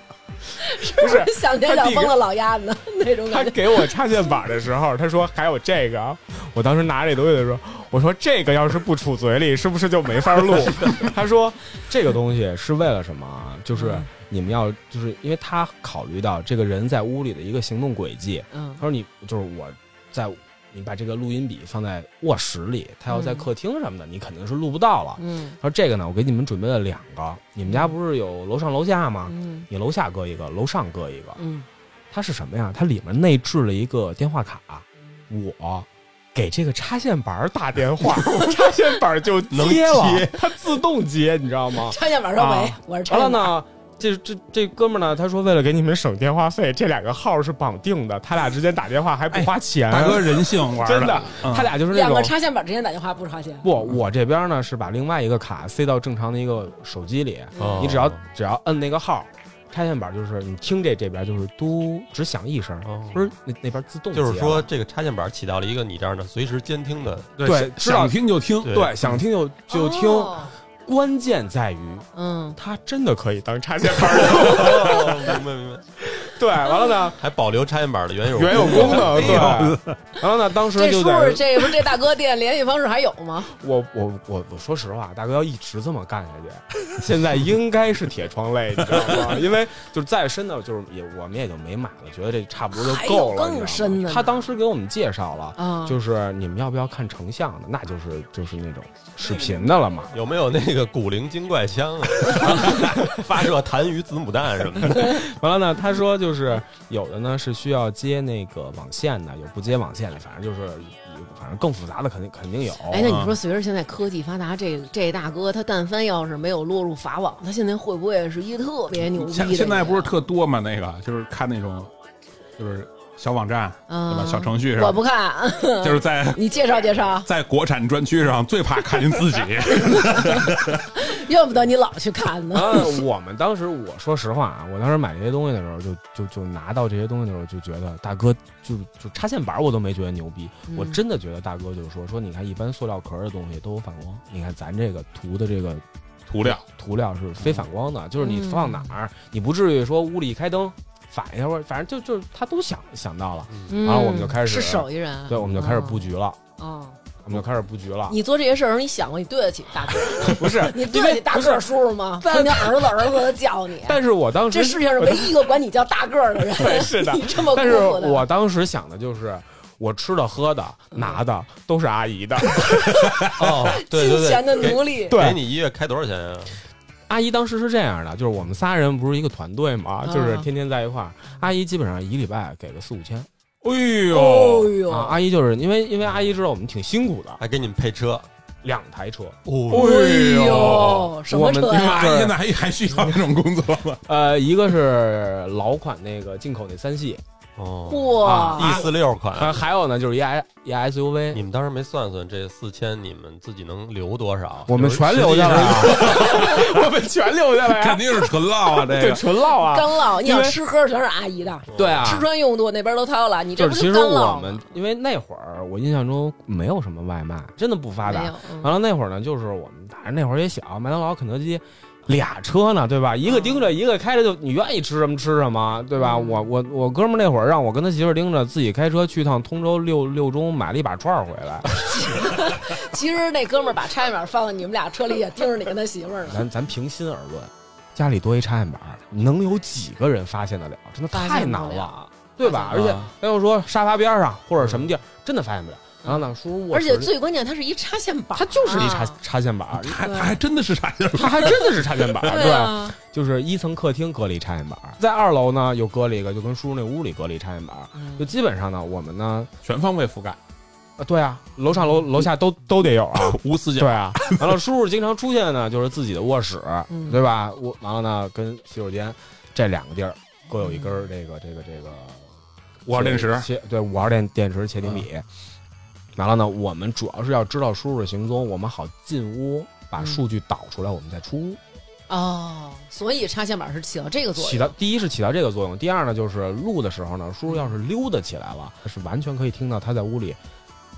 是不是想天想疯了老鸭子呢那 种他感觉？给我插线板的时候，他说还有这个啊，我当时拿这东西的时候，我说这个要是不杵嘴里，是不是就没法录？ 他说这个东西是为了什么啊？就是嗯你们要，就是因为他考虑到这个人在屋里的一个行动轨迹。嗯他说你就是我在你把这个录音笔放在卧室里，他要在客厅什么的，你肯定是录不到了。嗯他说这个呢，我给你们准备了两个，你们家不是有楼上楼下吗？嗯你楼下搁一个，楼上搁一个。嗯，它是什么呀？它里面内置了一个电话卡，我给这个插线板儿打电话，插线板儿就能接了，接它自动接，你知道吗？插线板儿说喂啊，我是插完了线板儿。呢，这这这哥们儿呢，他说为了给你们省电话费，这两个号是绑定的，他俩之间打电话还不花钱，大哥人 性玩真的，嗯他俩就是那两个种。插线板儿之间打电话不花钱，不，我这边呢是把另外一个卡塞到正常的一个手机里，哦你只要只要摁那个号，插线板就是你听这这边就是嘟，只响一声，哦不是那那边自动接就了是说这个插线板起到了一个你这样的随时监听的，对知道想听就听，对，哎想听就就听。哦关键在于嗯，它真的可以当插线板儿哦明白明白， 对，完了呢，还保留插线板的原有原有功能。对，完了呢，当时这就叔在叔这不是这大哥店联系方式还有吗？我我我我说实话，大哥要一直这么干下去，现在应该是铁窗泪，你知道吗？因为就是再深的，就是也我们也就没买了，觉得这差不多就够了。还有你知道吗更深的呢他当时给我们介绍了。啊，就是你们要不要看成像的？那就是就是那种视频的了嘛。有没有那个古灵精怪枪啊？发射弹鱼子母弹什么的？完了呢，他说就就是有的呢是需要接那个网线的，有不接网线的，反正就是反正更复杂的肯定肯定有。哎，那你说随着现在科技发达，这这大哥他但凡要是没有落入法网，他现在会不会是一个特别牛逼的现人？啊现在不是特多吗？那个就是看那种，就是小网站对啊吧？，小程序我上，不看，就是在 你介绍介 绍，在国产专区上最怕看见自己。怨不得你老去看呢。啊，我们当时我说实话啊，我当时买这些东西的时候，就就就拿到这些东西的时候，就觉得大哥就就插线板我都没觉得牛逼， 我嗯真的觉得大哥就是说说你看一般塑料壳的东西都有反光，你看咱这个涂的这个涂料，涂料是非反光嗯的，就是你放哪儿，你不至于说屋里一开灯反一下，或者反正就就是他都想想到了，嗯然啊后我们就开是始手艺人，对，我们就开始布局了，哦。我们就开始布局了哦，。你做这些事儿，你想过你对得起大哥， 不是，你对得起大不是个叔叔吗？但说你儿子儿子都叫你，啊但是我当时这世界上唯一一个管你叫大个儿的人，对是 的你这么但是辜负的，我当时想的就是，我吃的、喝的、拿的都是阿姨的。哦，对金对对，钱的奴隶，给，哎你一月开多少钱啊？阿姨当时是这样的，就是我们仨人不是一个团队嘛，就是天天在一块儿。阿姨基本上一个礼拜给个四五千哎哦呦，呦，啊。阿姨就是因为因为阿姨知道我们挺辛苦的，还给你们配车，两台车，哦哎呦呦，什么车我们呀？妈呀，啊 现在还还需要那种工作吗？呃，一个是老款那个进口那三系，哦，哇，啊一四六款。还还有呢就是一 i 一 SUV，你们当时没算算这四千，你们自己能留多少？我们全留下来啊， 我们全留下来肯啊，定是纯浪啊，这对，个。纯唠啊，干酪，你因想为吃喝全是阿姨的，对啊，吃穿用度那边都掏了，你这就不是其实干我酪们吗？因为那会儿我印象中没有什么外卖，真的不啊发没达。有，嗯完了那会儿呢，就是我们反正那会儿也小，麦当劳、肯德基俩车呢，对吧？一个盯着，一个开着就，你愿意吃什么吃什么，对吧？嗯我我我哥们儿那会儿让我跟他媳妇儿盯着，自己开车去趟通州六六中买了一把串儿回来。嗯其实那哥们儿把插线板放在你们俩车里，也盯着你跟他媳妇儿呢。咱咱平心而论，家里多一插线板，能有几个人发现得了？真的发太现不难了了，对吧？发而现嗯且咱又说沙发边儿上或者什么地儿，真的发现不了。然后呢，叔叔卧而室且里最关键，它是一插线板，它就是一插啊插线板儿，还还真的是啥样？它还真的是插线板儿，对啊，就是一层客厅隔离插线板儿，在二楼呢又隔了一个，就跟叔叔那屋里隔离插线板儿，就基本上呢我们呢，全方位覆盖，啊对啊，楼上楼楼下都都得有啊， 无死角对。啊，完了叔叔经常出现呢就是自己的卧室嗯，啊对吧？我完了呢跟洗手间这两个地儿各有一根嗯儿这个这个这个五号电池，切对五号电电池嗯窃听笔。完了呢，我们主要是要知道叔叔的行踪，我们好进屋把嗯数据导出来，我们再出屋。哦，所以插线板是起到这个作用，起到第一是起到这个作用，第二呢就是录的时候呢，叔叔要是嗯溜达起来了，是完全可以听到他在屋里